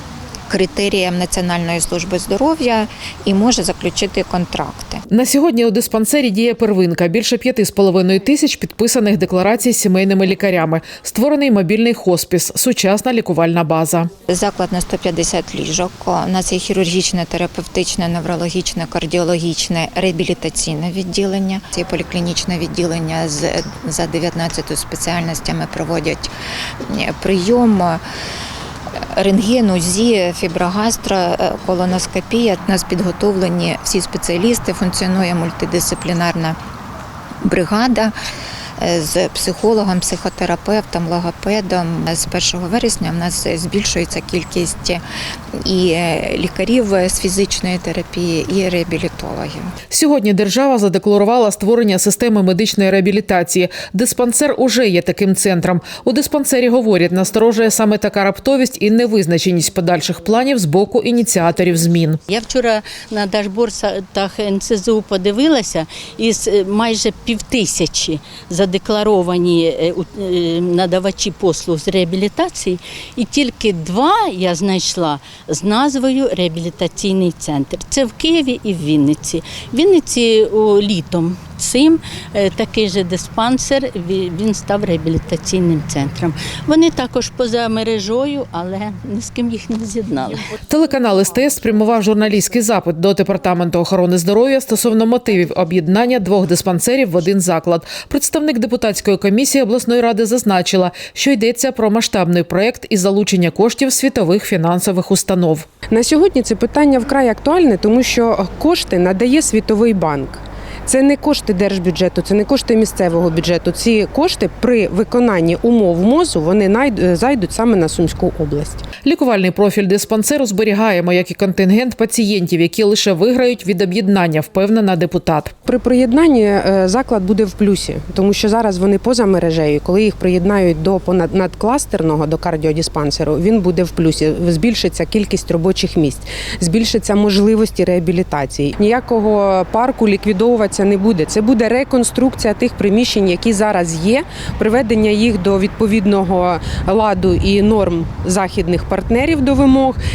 критеріям Національної служби здоров'я і може заключити контракти. На сьогодні у диспансері діє первинка. Більше п'яти з половиною тисяч підписаних декларацій з сімейними лікарями. Створений мобільний хоспіс, сучасна лікувальна база. Заклад на 150 ліжок. У нас є хірургічне, терапевтичне, неврологічне, кардіологічне, реабілітаційне відділення. Це поліклінічне відділення з за 19 спеціальностями проводять прийом. Рентген, УЗІ, фіброгастро, е, колоноскопія. У нас підготовлені всі спеціалісти, функціонує мультидисциплінарна бригада з психологом, психотерапевтом, логопедом. З 1 вересня в нас збільшується кількість і е, лікарів з фізичної терапії, і реабілітологів. Сьогодні держава задекларувала створення системи медичної реабілітації. Диспансер уже є таким центром. У диспансері говорять, насторожує саме така раптовість і невизначеність подальших планів з боку ініціаторів змін. Я вчора на дашбордах НСЗУ подивилася, із е, майже півтисячі задекларовані е, е, надавачі послуг з реабілітації, і тільки два я знайшла з назвою реабілітаційний центр. Це в Києві і в Вінниці. В Вінниці літом цим е, такий же диспансер він став реабілітаційним центром. Вони також поза мережою, але ні з ким їх не з'єднали. Телеканал СТС спрямував журналістський запит до департаменту охорони здоров'я стосовно мотивів об'єднання двох диспансерів в один заклад. Представник депутатської комісії обласної ради зазначила, що йдеться про масштабний проект із залучення коштів світових фінансових установ. На сьогодні це питання вкрай актуальне, тому що кошти надає Світовий банк. Це не кошти держбюджету, це не кошти місцевого бюджету. Ці кошти при виконанні умов МОЗу вони зайдуть саме на Сумську область. Лікувальний профіль диспансеру зберігаємо, як і контингент пацієнтів, які лише виграють від об'єднання, впевнена депутат. При приєднанні е, заклад буде в плюсі, тому що зараз вони поза мережею. Коли їх приєднають до понад надкластерного до кардіодиспансеру, він буде в плюсі. Збільшиться кількість робочих місць, збільшиться можливості реабілітації. Ніякого парку ліквідовуватися не буде. Це буде реконструкція тих приміщень, які зараз є, приведення їх до відповідного ладу і норм західних партнерів до вимог,